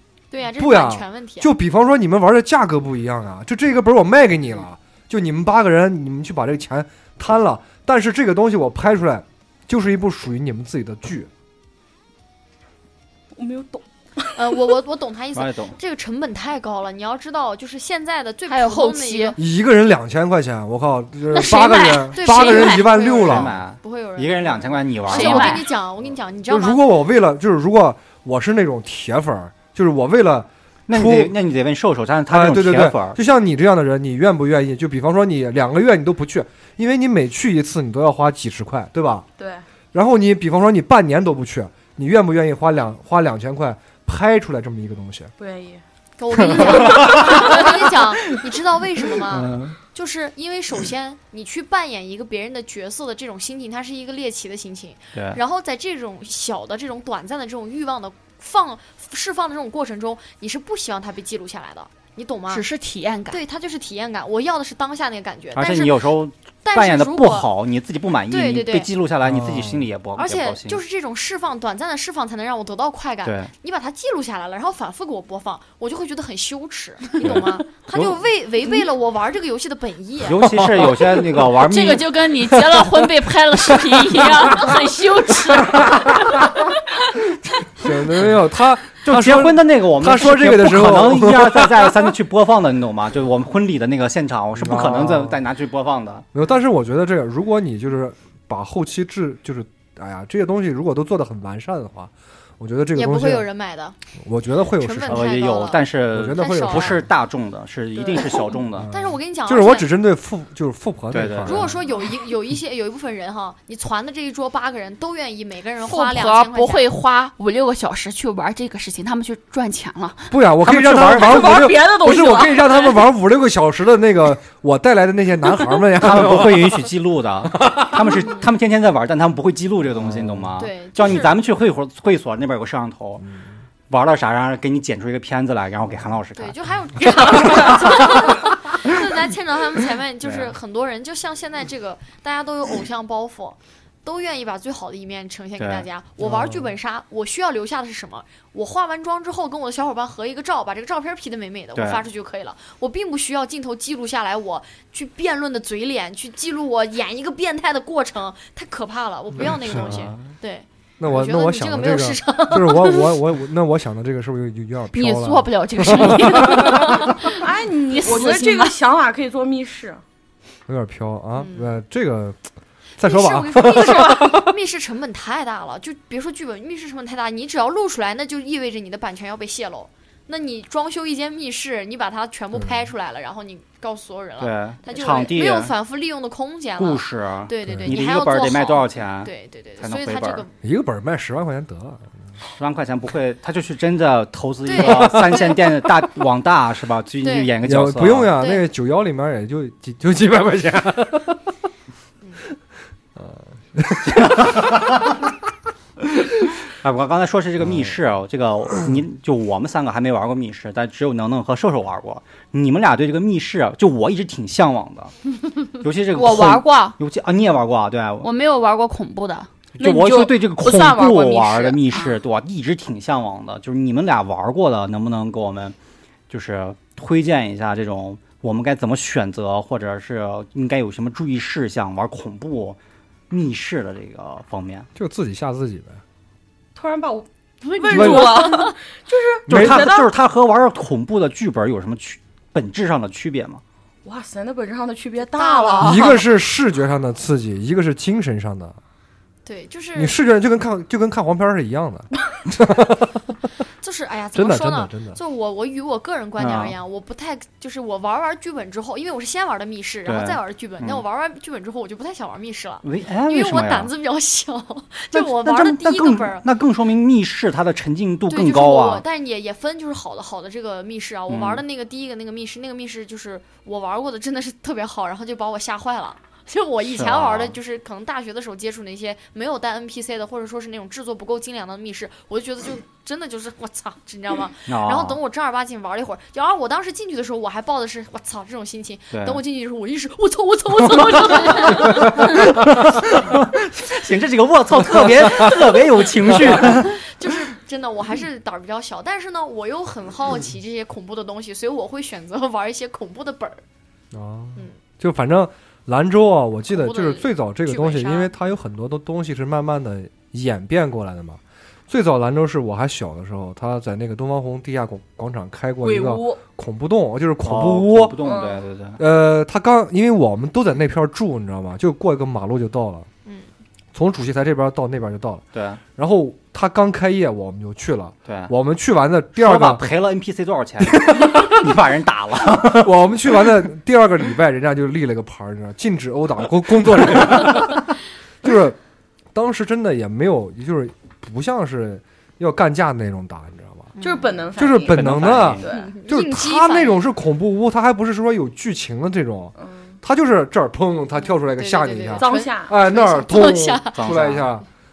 对呀，这是不呀版权问题啊。就比方说你们玩的价格不一样啊，就这个本儿我卖给你了，就你们八个人，你们去把这个钱摊了，但是这个东西我拍出来，就是一部属于你们自己的剧。我没有懂。呃，我我我懂他意 思我，也懂。这个成本太高了。你要知道，就是现在的最还有普通后的一期个一个人两千块钱，我靠，这那谁八个买人对八个谁人买一万六谁了，买啊不会有人一个人两千块，你玩而谁且我吧买跟你讲，我跟你讲，你知就道如吗？果我为了就是如果我是那种铁粉儿，就是我为了那你得那你得问瘦瘦，但是他啊，这对对种铁对粉儿，，就像你这样的人，你愿不愿意？就比方说你两个月你都不去，因为你每去一次你都要花几十块，对吧？对，然后你比方说你半年都不去，你愿不愿意花两花两千块拍出来这么一个东西？不愿意。可 我跟你讲，我跟你讲，你知道为什么 吗？嗯，就是因为首先你去扮演一个别人的角色的这种心情，它是一个猎奇的心情。对，然后在这种小的、这种短暂的、这种欲望的放释放的这种过程中，你是不希望它被记录下来的，你懂吗只？是体验感。对，它就是体验感。我要的是当下那个感觉，而但且你是有时候扮但演是的如不果，好，你自己不满意，对你对对被记录下来，你哦自己心里也不而也不且高兴就是这种释放、短暂的释放才能让我得到快感。对，你把它记录下来了，然后反复给我播放，我就会觉得很羞耻，你懂吗？它就违违背了我玩这个游戏的本意。尤其是有些那个 玩嗯这命个就跟你结了婚被拍了视频一样，很羞耻。对，没有他就他结说婚的那个，我们他说是这个的时候不可能一 而再再而三的去播放的，你懂吗？就我们婚礼的那个现场，我是不可能再哦再拿去播放的。没有，但是我觉得这个，如果你就是把后期制就是，哎呀，这些东西如果都做得很完善的话，我觉得啊这个也东不西会，有人买的，我觉得会有市成本场太，高呃，也有了，但我觉是得会有太市场不少了嗯是大众的，是一定是小众的。但是我跟你讲，嗯就是我而且只针对富就是富婆那一对对块儿。如果说有一有一些有一部分人哈，你传的这一桌八个人都愿意每个人富花两婆千块钱，不会花五六个小时去玩这个事情，他们去赚钱了。不呀，我可以让他他们们去玩五六别的不是，我可以让他们玩五六个小时的那个我带来的那些男孩们呀， 他们不会允许记录的，他们是他们天天在玩，但他们不会记录这个东西，你懂啊吗？对叫就你是咱们去会所会所那边有个摄像头，玩到啥，然后给你剪出一个片子来，然后给韩老师看对，。就还有这样， 就是咱牵扯到他们前面，就是啊很多人，就像现在这个，大家都有偶像包袱。都愿意把最好的一面呈现给对大家。我玩哦剧本杀，我需要留下的是什么？我化完妆之后，跟我的小伙伴合一个照，把这个照片 P 的美美的，对我发出去就可以了。我并不需要镜头记录下来我去辩论的嘴脸，去记录我演一个变态的过程，太可怕了，我不要那个东西。对，那啊我觉那得我你想这的个没有个市场，就是我我我我那我想的这个是不是有有点你飘了？啊做不了这个生意。 哎，你你我觉得死心这个吧想法可以做密室，有点飘啊？嗯呃，这个再说吧啊。 密室，我跟你说，密室密室成本太大了，就别说剧本，密室成本太大，你只要露出来，那就意味着你的版权要被泄露。那你装修一间密室，你把它全部拍出来了，然后你告诉所有人了，它对，就场没地没、有反复利用的空间故了。事，对对对，你的一还要个做本好。儿得卖多少钱？对对对对，才能所以回它本这儿个一个本儿卖十万块钱得了，十万块钱不会，他就去真的投资一对个三线电大网大是吧？去对演个也角色，啊不用呀，对那个九幺里面也就几就几百块钱。 哎，我刚才说是这个密室哦，这个你就我们三个还没玩过密室，但只有能能和瘦瘦玩过。你们俩对这个密室，啊就我一直挺向往的，尤其这个 我恐玩，过，尤其啊你也玩过啊，对啊，我没有玩过恐怖的。那就你我就对这个不恐算玩过怖密玩的室密啊室，我一直挺向往的。就是你们俩玩过的，能不能给我们就是推荐一下这种我们该怎么选择，或者是应该有什么注意事项玩恐怖密室的这个方面？就自己吓自己呗。 突然把我问问住住了。了，就是没它觉得就是它和玩恐怖的剧本有什么区本质上的区别吗？哇塞，那本质上的区别大大了了。一个是视觉上的刺激，一个是精神上的。对，就你是视觉上就跟看就跟看黄片儿是一样的，就是，哎呀，怎真么的说真的？呢真的。就我我以我个人观点啊而言，我不太就是我玩完剧本之后，因为我是先玩的密室，然后对再玩的剧本。嗯但我玩完剧本之后，我就不太想玩密室了，为哎，为因为什我么呀胆？子比较小。那就我那玩的这第一个本儿那更，那更说明密室它的沉浸度对，更就是高我，啊。但是也也分，就是好的好的这个密室啊，我玩的那个第一个那个密室，那个密室就是我玩过的真的是特别好，然后就把我吓坏了。就我以是前玩的，啊就是可能大学的时候接触那些没有带 NPC 的，或者说是那种制作不够精良的密室，我就觉得就真的就是我操，你知道吗？然然后等我正儿八经玩了一会儿，然后我当时进去的时候，我还抱的是我操这种心情。等我进去的时候，我意识我操我操我操我操，显这几个卧 槽，特别特别有情绪。哦就是真的，我还是胆儿比较小，但是呢，我又很好嗯奇这些恐怖的东西，所以我会选择 玩一些恐怖的本儿。哦嗯，就反正兰州啊，我记得就是最早这个东西，剧本杀因为它有很多的东西是慢慢的演变过来的嘛。最早兰州是我还小的时候，他在那个东方红地下广广场开过一鬼个屋，恐怖洞，就是恐恐哦怖屋。不动，对对嗯对，呃，他刚因为我们都在那片儿住，你知道吗？就过一个马路就到了，嗯，从主席台这边到那边就到了。对然后他刚开业，我们就去了。对。我们去完的第第二个，赔了 NPC 多少 钱？你把人打了，我们去完的第二个礼拜，人家就立了个牌儿，你知道，禁止殴打工工作人员。就是当时真的也没有，就是不像是要干架那种打，你知道吧？就是本能反就应，是本能的，对，哎就是嗯应激他反那 应种是恐怖屋，他还不是说有剧情的这种，嗯，他就是这儿砰，他跳出来一个对对吓对你一对下对，脏下，哎那儿当咚下出来一下，